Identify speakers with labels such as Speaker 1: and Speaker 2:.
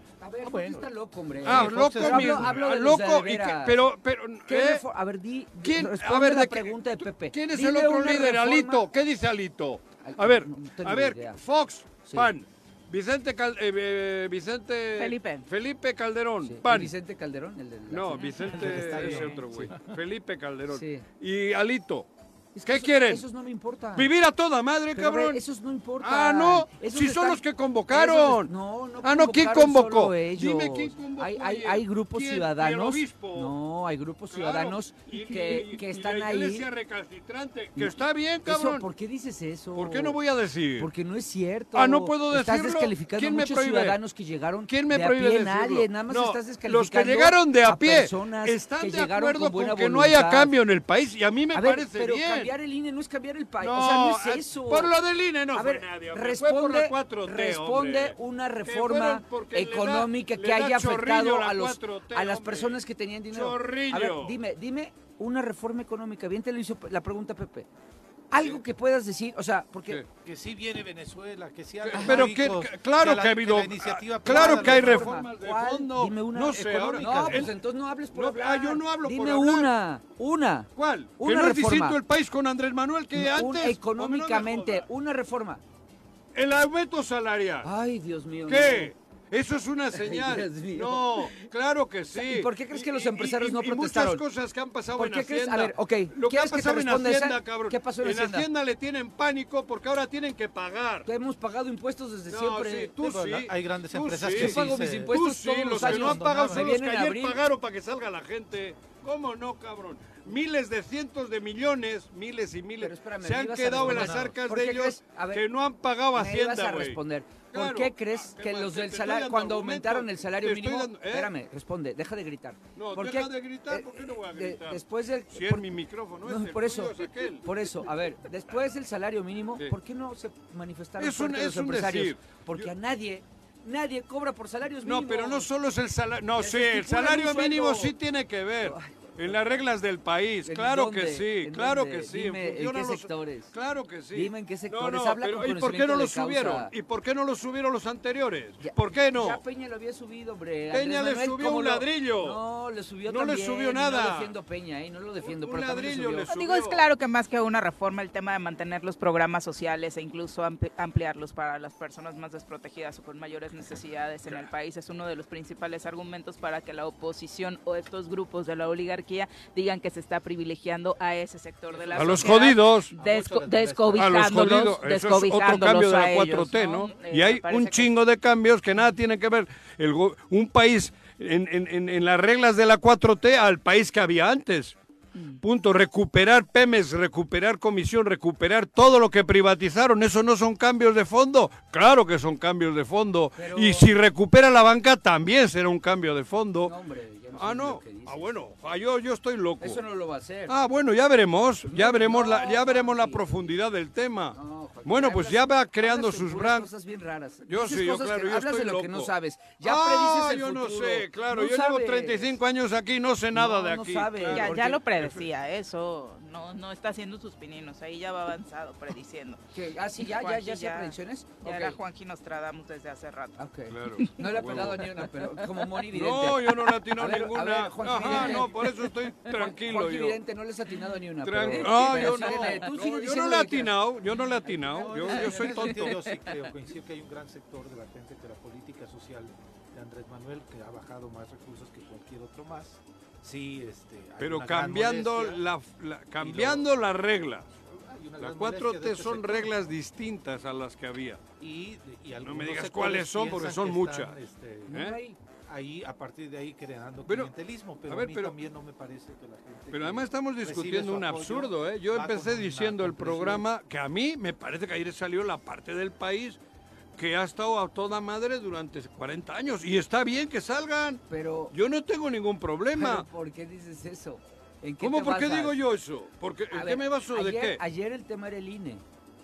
Speaker 1: Ver,
Speaker 2: ah, bueno.
Speaker 1: está loco, hombre.
Speaker 3: Ah, loco,
Speaker 1: hablo,
Speaker 3: ah,
Speaker 1: hablo de
Speaker 3: loco.
Speaker 1: De
Speaker 3: y que, pero, pero. Eh,
Speaker 1: a ver, di.
Speaker 3: ¿quién, a ver,
Speaker 1: la
Speaker 3: de
Speaker 1: pregunta de Pepe.
Speaker 3: ¿Quién es
Speaker 1: Dile
Speaker 3: el otro líder?
Speaker 1: Reforma...
Speaker 3: Alito. ¿Qué dice Alito? A ver,
Speaker 1: no
Speaker 3: a ver,
Speaker 1: idea.
Speaker 3: Fox,
Speaker 1: sí.
Speaker 3: pan. Vicente, Cal, eh, eh Vicente
Speaker 4: Felipe.
Speaker 3: Felipe Calderón.
Speaker 1: Sí.
Speaker 3: Pan.
Speaker 1: Vicente Calderón, el de la
Speaker 3: No, Vicente es otro güey. Sí. Felipe Calderón. Y Alito
Speaker 1: que
Speaker 3: ¿Qué
Speaker 1: eso-
Speaker 3: quieren?
Speaker 1: Esos no me importan.
Speaker 3: Vivir a toda madre,
Speaker 1: Pero, a ver,
Speaker 3: cabrón.
Speaker 1: esos no importan.
Speaker 3: Ah, no.
Speaker 1: Esos
Speaker 3: Si son
Speaker 1: están-
Speaker 3: los que convocaron.
Speaker 1: esos- no, no
Speaker 3: Ah, no, ¿quién convocó? Dime quién convocó
Speaker 1: Hay, hay, hay grupos
Speaker 3: ¿Quién? ¿Y el
Speaker 1: ciudadanos.
Speaker 3: obispo?
Speaker 1: No, hay grupos
Speaker 3: Claro.
Speaker 1: ciudadanos
Speaker 3: Y-
Speaker 1: que,
Speaker 3: y-
Speaker 1: que
Speaker 3: y
Speaker 1: están
Speaker 3: la
Speaker 1: ahí.
Speaker 3: iglesia recalcitrante, que está bien,
Speaker 1: Eso,
Speaker 3: cabrón.
Speaker 1: ¿Por qué dices eso?
Speaker 3: ¿Por qué no voy a decir?
Speaker 1: Porque no es cierto.
Speaker 3: Ah, ¿no puedo
Speaker 1: Estás
Speaker 3: decirlo?
Speaker 1: descalificando
Speaker 3: ¿Quién
Speaker 1: a
Speaker 3: me
Speaker 1: muchos
Speaker 3: prohíbe?
Speaker 1: ciudadanos que llegaron
Speaker 3: ¿Quién me
Speaker 1: de a
Speaker 3: prohíbe
Speaker 1: pie,
Speaker 3: decirlo?
Speaker 1: nadie. Nada más
Speaker 3: No,
Speaker 1: estás descalificando
Speaker 3: Los que llegaron de a, pie
Speaker 1: personas
Speaker 3: están de acuerdo
Speaker 1: con
Speaker 3: que no haya cambio en el país y a mí me
Speaker 1: A
Speaker 3: parece bien.
Speaker 1: Cambiar el INE no es cambiar el país.
Speaker 3: No,
Speaker 1: o sea, no
Speaker 3: eh,
Speaker 1: es eso.
Speaker 3: por lo del INE no
Speaker 1: a
Speaker 3: fue
Speaker 1: ver,
Speaker 3: nadie, hombre,
Speaker 1: responde,
Speaker 3: fue por la 4T,
Speaker 1: responde
Speaker 3: hombre.
Speaker 1: una reforma
Speaker 3: da-
Speaker 1: económica que haya afectado a los
Speaker 3: 4T,
Speaker 1: a las personas que tenían dinero. A ver, dime, dime una reforma económica. Bien te lo hizo la pregunta Pepe. Algo que puedas decir, o sea, porque
Speaker 2: Que sí viene Venezuela, que sí hay
Speaker 3: Pero que, que- claro que, ha habido, claro que hay reformas de
Speaker 1: ¿Cuál?
Speaker 3: fondo.
Speaker 1: Dime una
Speaker 3: no sé, ahora,
Speaker 1: No,
Speaker 3: el-
Speaker 1: pues entonces no hables por
Speaker 3: no,
Speaker 1: hablar.
Speaker 3: ah, yo no hablo por
Speaker 1: Dime
Speaker 3: hablar.
Speaker 1: una, una.
Speaker 3: ¿Cuál? que
Speaker 1: Una
Speaker 3: no es
Speaker 1: reforma.
Speaker 3: distinto el país con Andrés Manuel que antes. No me
Speaker 1: económicamente,
Speaker 3: jodas.
Speaker 1: una reforma.
Speaker 3: El aumento salarial.
Speaker 1: Ay, Dios mío.
Speaker 3: ¿Qué? Eso es una señal. No, claro que sí.
Speaker 1: ¿Y por qué crees que los empresarios
Speaker 3: Y-
Speaker 1: no
Speaker 3: y
Speaker 1: protestaron?
Speaker 3: muchas cosas que han pasado
Speaker 1: ¿Por
Speaker 3: en
Speaker 1: qué crees?
Speaker 3: Hacienda.
Speaker 1: A ver, ok,
Speaker 3: Lo que ha
Speaker 1: ¿quieres que
Speaker 3: pasado en? Hacienda, cabrón.
Speaker 1: ¿Qué pasó en
Speaker 3: En
Speaker 1: Hacienda?
Speaker 3: Hacienda le tienen pánico porque ahora tienen que pagar.
Speaker 1: Hemos pagado impuestos desde
Speaker 3: No,
Speaker 1: siempre.
Speaker 3: sí, tú sí.
Speaker 2: hay grandes
Speaker 3: Tú
Speaker 2: empresas
Speaker 3: sí.
Speaker 2: que
Speaker 1: Yo pago mis
Speaker 3: Tú
Speaker 1: impuestos
Speaker 3: sí,
Speaker 1: todos
Speaker 3: los
Speaker 1: los
Speaker 3: que
Speaker 1: años.
Speaker 3: no han pagado son los que
Speaker 1: en
Speaker 3: ayer pagaron para que salga la gente. ¿Cómo no, cabrón? Miles de cientos de millones, miles y miles,
Speaker 1: espérame,
Speaker 3: se han quedado en las arcas
Speaker 1: ¿Por
Speaker 3: de ellos
Speaker 1: ver,
Speaker 3: que no han pagado
Speaker 1: Me ibas
Speaker 3: Hacienda,
Speaker 1: a responder. ¿Por
Speaker 3: Claro.
Speaker 1: qué crees
Speaker 3: ¿Qué
Speaker 1: que los del salario, cuando aumentaron el salario mínimo,
Speaker 3: dando- ¿eh?
Speaker 1: espérame, responde, deja de gritar.
Speaker 3: No,
Speaker 1: ¿Por
Speaker 3: deja
Speaker 1: qué-
Speaker 3: de gritar,
Speaker 1: eh,
Speaker 3: ¿por qué no voy a
Speaker 1: de-
Speaker 3: gritar?
Speaker 1: después del,
Speaker 3: Si es
Speaker 1: por-
Speaker 3: mi micrófono,
Speaker 1: no, por eso,
Speaker 3: es aquel.
Speaker 1: por eso, a ver, después del salario mínimo,
Speaker 3: Sí.
Speaker 1: ¿por qué no se manifestaron
Speaker 3: Es un-
Speaker 1: los
Speaker 3: es un
Speaker 1: empresarios?
Speaker 3: decir.
Speaker 1: Porque
Speaker 3: Yo-
Speaker 1: a nadie, nadie cobra por salarios
Speaker 3: No,
Speaker 1: mínimos.
Speaker 3: pero no solo es el salario. No, sí, el salario mínimo sí tiene que ver. En las reglas del país,
Speaker 1: ¿En
Speaker 3: claro
Speaker 1: dónde?
Speaker 3: que sí,
Speaker 1: ¿En
Speaker 3: claro
Speaker 1: dónde?
Speaker 3: que sí.
Speaker 1: Dime, ¿en qué
Speaker 3: los-
Speaker 1: sectores?
Speaker 3: Claro que sí.
Speaker 1: Dime en qué sectores,
Speaker 3: no,
Speaker 1: habla
Speaker 3: pero
Speaker 1: con
Speaker 3: ¿y por qué no lo subieron? ¿Y por qué no lo subieron los anteriores?
Speaker 1: Ya-
Speaker 3: ¿Por qué no?
Speaker 1: Ya Peña lo había subido, hombre.
Speaker 3: Peña
Speaker 1: Andrés
Speaker 3: le subió
Speaker 1: ¿cómo
Speaker 3: un
Speaker 1: lo-
Speaker 3: ladrillo.
Speaker 1: No, le subió
Speaker 3: No le subió nada.
Speaker 1: No defiendo Peña, ¿eh? No lo defiendo,
Speaker 3: Un
Speaker 1: pero también
Speaker 3: ladrillo le subió.
Speaker 4: Digo, es claro que más que una reforma, el tema de mantener los programas sociales e incluso ampliarlos para las personas más desprotegidas o con mayores necesidades en el país es uno de los principales argumentos para que la oposición o estos grupos de la oligarquía digan que se está privilegiando a ese sector de la
Speaker 3: A los
Speaker 4: sociedad,
Speaker 3: jodidos.
Speaker 4: desco-
Speaker 2: A los
Speaker 3: A los
Speaker 4: descobijándolos,
Speaker 3: jodidos. Eso es otro cambio de
Speaker 4: a
Speaker 3: la
Speaker 4: ellos,
Speaker 3: 4T,
Speaker 4: ¿no?
Speaker 3: ¿no?
Speaker 4: Eh,
Speaker 3: Y hay un
Speaker 4: que-
Speaker 3: chingo de cambios que nada tienen que ver el, go- un país en, en- en- en las reglas de la 4T al país que había antes.
Speaker 4: Mm.
Speaker 3: Punto. Recuperar Pemex, recuperar Comisión, recuperar todo lo que privatizaron. ¿Eso no son cambios de fondo? Claro que son cambios de fondo.
Speaker 1: Pero-
Speaker 3: Y si recupera la banca, también será un cambio de fondo.
Speaker 1: No, hombre, ya no
Speaker 3: ah, no. Ah, bueno. Ah, yo, yo estoy loco.
Speaker 1: Eso no lo va a hacer.
Speaker 3: Ah, bueno, ya veremos, ya
Speaker 1: No,
Speaker 3: veremos la, ya veremos la profundidad del tema.
Speaker 1: No,
Speaker 3: bueno, pues
Speaker 1: hablas-
Speaker 3: ya va creando sus brands.
Speaker 1: cosas bien raras.
Speaker 3: Yo
Speaker 1: Dices
Speaker 3: sí, yo claro,
Speaker 1: que
Speaker 3: yo
Speaker 1: hablas
Speaker 3: estoy
Speaker 1: de lo que no sabes. Ya
Speaker 3: ah,
Speaker 1: predices el
Speaker 3: yo no
Speaker 1: futuro.
Speaker 3: sé, claro,
Speaker 1: No
Speaker 3: yo llevo
Speaker 1: sabes.
Speaker 3: 35 años aquí, no sé nada
Speaker 1: No,
Speaker 3: de
Speaker 1: no
Speaker 3: aquí.
Speaker 1: sabe.
Speaker 3: claro.
Speaker 4: Ya,
Speaker 1: porque-
Speaker 4: ya lo predecía, eso no, no está haciendo sus pininos, ahí ya va avanzado prediciendo.
Speaker 1: ¿Qué? Ah, sí, ya, ya,
Speaker 4: Juanji
Speaker 1: ya hacía
Speaker 4: ya-
Speaker 1: predicciones.
Speaker 4: Ya
Speaker 1: Ok.
Speaker 4: era Juanji Nostradamus desde hace rato.
Speaker 1: Ok.
Speaker 3: Claro.
Speaker 1: No le ha pelado ni una, pero como Moni Vidente.
Speaker 3: No, yo no le atino
Speaker 1: A
Speaker 3: ninguna.
Speaker 1: ver,
Speaker 3: Ajá, no, por eso estoy tranquilo
Speaker 1: Juanji
Speaker 3: yo.
Speaker 1: Vidente, no les ha atinado ni una. Pero- pero
Speaker 3: yo no.
Speaker 1: tú
Speaker 3: No, yo no le he atinado, yo no le he atinado, yo,
Speaker 2: en
Speaker 3: yo soy tonto.
Speaker 2: Yo sí creo, coincido que hay un gran sector de la gente que la política social de Andrés Manuel, que ha bajado más recursos que cualquier otro más, sí, este, hay
Speaker 3: Pero
Speaker 2: una gran
Speaker 3: cambiando,
Speaker 2: molestia.
Speaker 3: la, la- cambiando las reglas.
Speaker 2: Hay una
Speaker 3: Las
Speaker 2: gran molestia de
Speaker 3: 4T
Speaker 2: este
Speaker 3: son
Speaker 2: sector.
Speaker 3: reglas distintas a las que había.
Speaker 2: y, y
Speaker 3: me
Speaker 2: algunos
Speaker 3: digas cuáles son, porque son muchas.
Speaker 2: este,
Speaker 1: No
Speaker 3: ¿Eh?
Speaker 2: Ahí a partir de ahí creando
Speaker 3: Pero-
Speaker 2: clientelismo, pero
Speaker 3: a
Speaker 2: a,
Speaker 3: ver,
Speaker 2: mí
Speaker 3: pero-
Speaker 2: también no me parece que la gente
Speaker 3: Pero además estamos discutiendo un
Speaker 2: apoyo
Speaker 3: absurdo, ¿eh? Yo empecé diciendo el programa que a mí me parece que ayer salió la parte del país que ha estado a toda madre durante 40 años y está bien que salgan.
Speaker 1: Pero,
Speaker 3: Yo no tengo ningún
Speaker 1: pero
Speaker 3: problema.
Speaker 1: ¿por qué dices eso? ¿En qué
Speaker 3: ¿Cómo por qué digo yo eso? Porque,
Speaker 1: A
Speaker 3: ¿En qué me baso de qué?
Speaker 1: Ayer el tema era el INE.